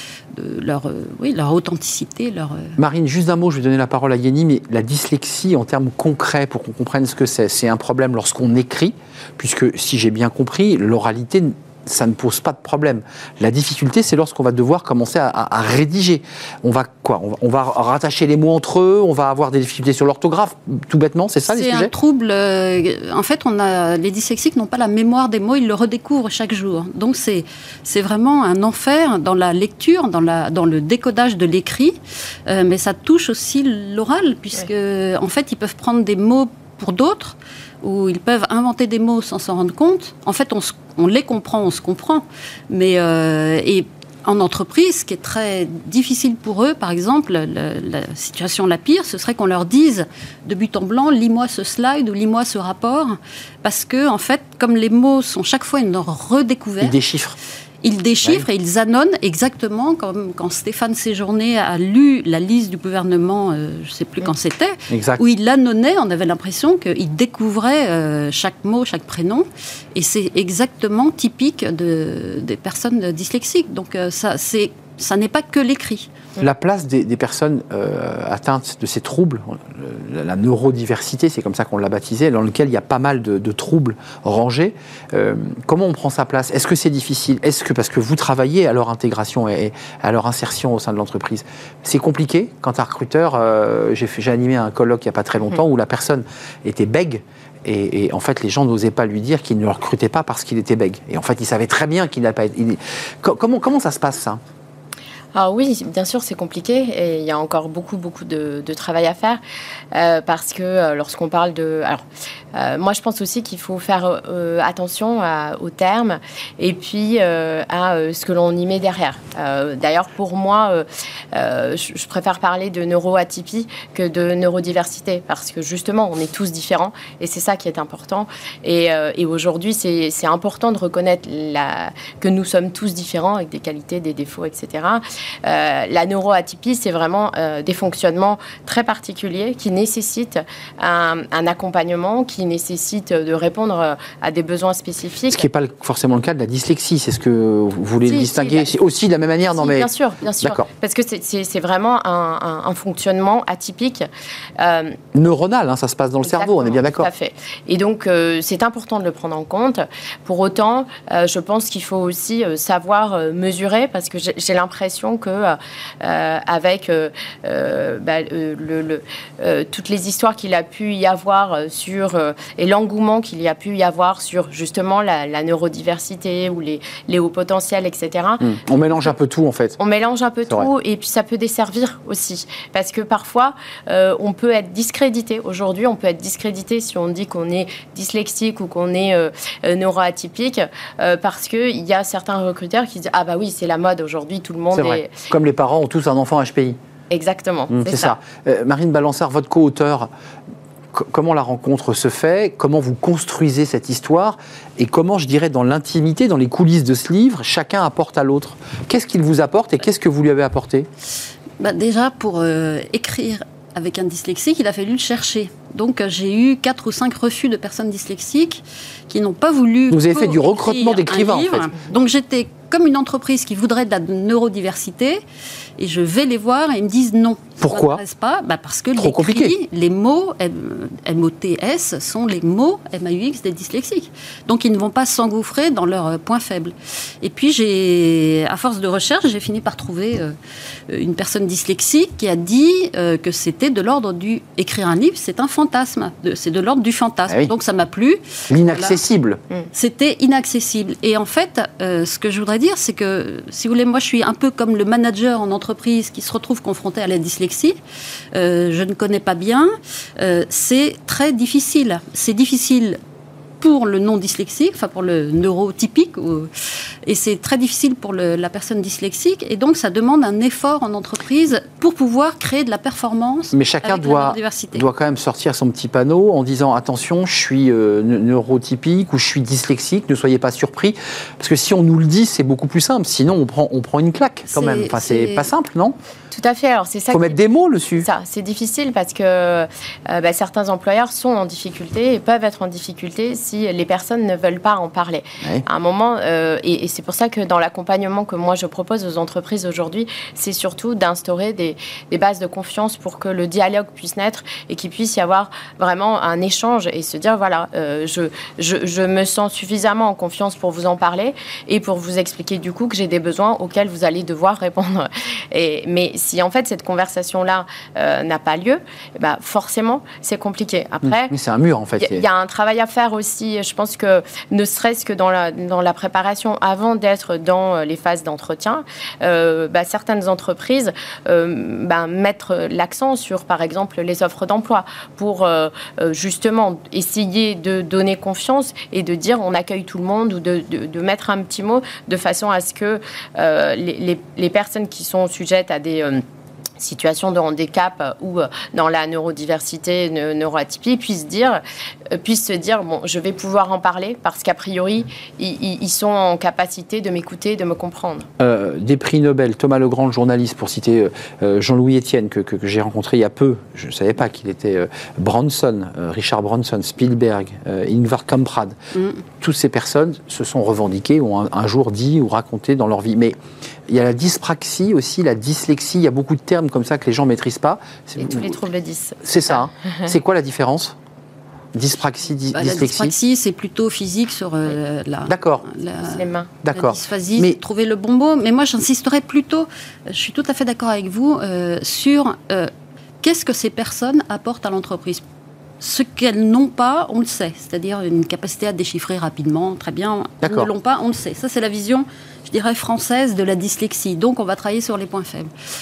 leur, oui, leur authenticité. Marine, juste un mot, je vais donner la parole à Yanni, mais la dyslexie en termes concrets, pour qu'on comprenne ce que c'est, c'est un problème lorsqu'on écrit, puisque si j'ai bien compris, l'oralité ça ne pose pas de problème. La difficulté, c'est lorsqu'on va devoir commencer à, rédiger. On va quoi? On va, rattacher les mots entre eux, on va avoir des difficultés sur l'orthographe, tout bêtement, c'est ça les sujets C'est un trouble. Euh, en fait, on a, les dyslexiques n'ont pas la mémoire des mots, ils le redécouvrent chaque jour. Donc c'est, c'est vraiment un enfer dans la lecture, dans, la, dans le décodage de l'écrit, euh, mais ça touche aussi l'oral, puisque en fait, ils peuvent prendre des mots pour d'autres où ils peuvent inventer des mots sans s'en rendre compte. En fait, on, les comprend, on se comprend. Mais euh, et en entreprise, ce qui est très difficile pour eux, par exemple, la, situation la pire, ce serait qu'on leur dise de but en blanc, lis-moi ce slide ou lis-moi ce rapport, parce que en fait, comme les mots sont chaque fois une redécouverte, ils déchiffrent. Ils déchiffrent et ils annonnent exactement comme quand Stéphane Séjourné a lu la liste du gouvernement, euh, je ne sais plus quand c'était, où il annonnait, on avait l'impression qu'il découvrait euh, chaque mot, chaque prénom. Et c'est exactement typique de, des personnes dyslexiques. Donc euh, ça, ça n'est pas que l'écrit. La place des, personnes euh, atteintes de ces troubles, la, neurodiversité, c'est comme ça qu'on l'a baptisé, dans lequel il y a pas mal de, troubles rangés, euh, comment on prend sa place? Est-ce que c'est difficile? Est-ce que, parce que vous travaillez à leur intégration et, à leur insertion au sein de l'entreprise, c'est compliqué? Quand un recruteur, euh, j'ai animé un colloque il n'y a pas très longtemps où la personne était bègue, et, en fait, les gens n'osaient pas lui dire qu'il ne le recrutait pas parce qu'il était bègue. Et en fait, il savait très bien qu'il n'a pas été. Comment, comment ça se passe, ça? Ah oui, bien sûr, c'est compliqué et il y a encore beaucoup, beaucoup de, travail à faire euh, parce que euh, lorsqu'on parle de... Alors, euh, moi, je pense aussi qu'il faut faire attention aux termes et puis à ce que l'on y met derrière. D'ailleurs, pour moi, je, préfère parler de neuroatypie que de neurodiversité parce que justement, on est tous différents et c'est ça qui est important. Et, et aujourd'hui, c'est important de reconnaître la, que nous sommes tous différents avec des qualités, des défauts, etc. Euh, la neuroatypie, c'est vraiment euh, des fonctionnements très particuliers qui nécessitent un, accompagnement, qui nécessitent de répondre euh, à des besoins spécifiques. Ce qui n'est pas forcément le cas de la dyslexie, c'est ce que vous voulez distinguer C'est aussi de la même manière non, mais... Bien sûr, bien sûr. Parce que c'est vraiment un, fonctionnement atypique. Neuronal, hein, ça se passe dans le cerveau, on est bien d'accord. Tout à fait. Et donc, c'est important de le prendre en compte. Pour autant, je pense qu'il faut aussi savoir mesurer, parce que j'ai l'impression que euh, avec euh, euh, bah, le, toutes les histoires qu'il a pu y avoir sur et l'engouement qu'il y a pu y avoir sur justement la, neurodiversité ou les, les hauts potentiels, etc. Hmm. On mélange un peu tout en fait. On mélange un peu tout et puis ça peut desservir aussi parce que parfois on peut être discrédité. Aujourd'hui, on peut être discrédité si on dit qu'on est dyslexique ou qu'on est neuroatypique parce qu'il y a certains recruteurs qui disent ah bah oui c'est la mode aujourd'hui tout le monde est, comme les parents ont tous un enfant HPI. Exactement. Mmh, c'est ça. Euh, Marine Balançard, votre co-auteur, comment la rencontre se fait, comment vous construisez cette histoire? Et comment, je dirais, dans l'intimité, dans les coulisses de ce livre, chacun apporte à l'autre? Qu'est-ce qu'il vous apporte et qu'est-ce que vous lui avez apporté? Bah Déjà, pour euh, écrire avec un dyslexique, il a fallu le chercher. Donc euh, j'ai eu quatre ou cinq refus de personnes dyslexiques qui n'ont pas voulu. Vous avez fait du recrutement d'écrivains en fait. Donc j'étais comme une entreprise qui voudrait de la neurodiversité et je vais les voir et ils me disent non. Pourquoi pas bah Parce que les, les mots M-O-T-S sont les mots M-A-U-X des dyslexiques. Donc ils ne vont pas s'engouffrer dans leurs euh, points faibles. Et puis j'ai, à force de recherche, j'ai fini par trouver euh, une personne dyslexique qui a dit euh, que c'était de l'ordre du écrire un livre, c'est un fantasme, c'est de l'ordre du fantasme. Ah Donc ça m'a plu. L'inaccessible. C'était inaccessible. Et en fait, ce que je voudrais dire, c'est que si vous voulez, moi je suis un peu comme le manager en entreprise qui se retrouve confronté à la dyslexie. je ne connais pas bien. c'est très difficile. C'est difficile pour le non dyslexique, enfin pour le neurotypique, et c'est très difficile pour la personne dyslexique, et donc ça demande un effort en entreprise pour pouvoir créer de la performance. Mais chacun doit, doit quand même sortir son petit panneau en disant attention, je suis euh, neurotypique ou je suis dyslexique, ne soyez pas surpris, parce que si on nous le dit, c'est beaucoup plus simple, sinon on prend, on prend une claque quand même. Enfin, c'est pas simple, non? Tout à fait. Alors c'est ça. Faut mettre des mots dessus. Ça, c'est difficile parce que euh, bah, certains employeurs sont en difficulté et peuvent être en difficulté si les personnes ne veulent pas en parler. À un moment, euh, et, c'est pour ça que dans l'accompagnement que moi je propose aux entreprises aujourd'hui, c'est surtout d'instaurer des, bases de confiance pour que le dialogue puisse naître et qu'il puisse y avoir vraiment un échange et se dire voilà, euh, je, je, je me sens suffisamment en confiance pour vous en parler et pour vous expliquer du coup que j'ai des besoins auxquels vous allez devoir répondre. Et, mais si en fait cette conversation-là euh, n'a pas lieu, bah forcément c'est compliqué. Après, c'est un mur en fait. Il y, a un travail à faire aussi. Je pense que ne serait-ce que dans la, dans la préparation, avant d'être dans euh, les phases d'entretien, euh, bah, certaines entreprises bah, mettre l'accent sur, par exemple, les offres d'emploi pour justement essayer de donner confiance et de dire on accueille tout le monde ou de, de, mettre un petit mot de façon à ce que les, les, les, personnes qui sont sujettes à des situation de handicap ou euh, dans la neurodiversité, neuroatypie, puissent, dire, euh, puissent se dire bon, je vais pouvoir en parler parce qu'a priori, ils, sont en capacité de m'écouter, de me comprendre. Euh, des prix Nobel, Thomas Legrand, journaliste, pour citer Jean-Louis Etienne, que, que, j'ai rencontré il y a peu, je ne savais pas qu'il était Branson, Richard Branson, Spielberg, Ingvar Kamprad. Mm. Toutes ces personnes se sont revendiquées, ont un, un jour dit ou raconté dans leur vie. Mais il y a la dyspraxie aussi, la dyslexie. Il y a beaucoup de termes comme ça que les gens ne maîtrisent pas. Et tous les troubles 10. C'est ça. Hein. c'est quoi la différence? Dyspraxie, dyslexie bah, La dyspraxie, c'est plutôt physique sur euh, la, D'accord. les mains. D'accord. La dysphasie, mais... trouver le bon mot. Mais moi, j'insisterai plutôt, je suis tout à fait d'accord avec vous, euh, sur euh, qu'est-ce que ces personnes apportent à l'entreprise? Ce qu'elles n'ont pas, on le sait, c'est-à-dire une capacité à déchiffrer rapidement, très bien. Elles ne l'ont pas, on le sait. Ça, c'est la vision dirais, française de la dyslexie. Donc, on va travailler sur les points faibles.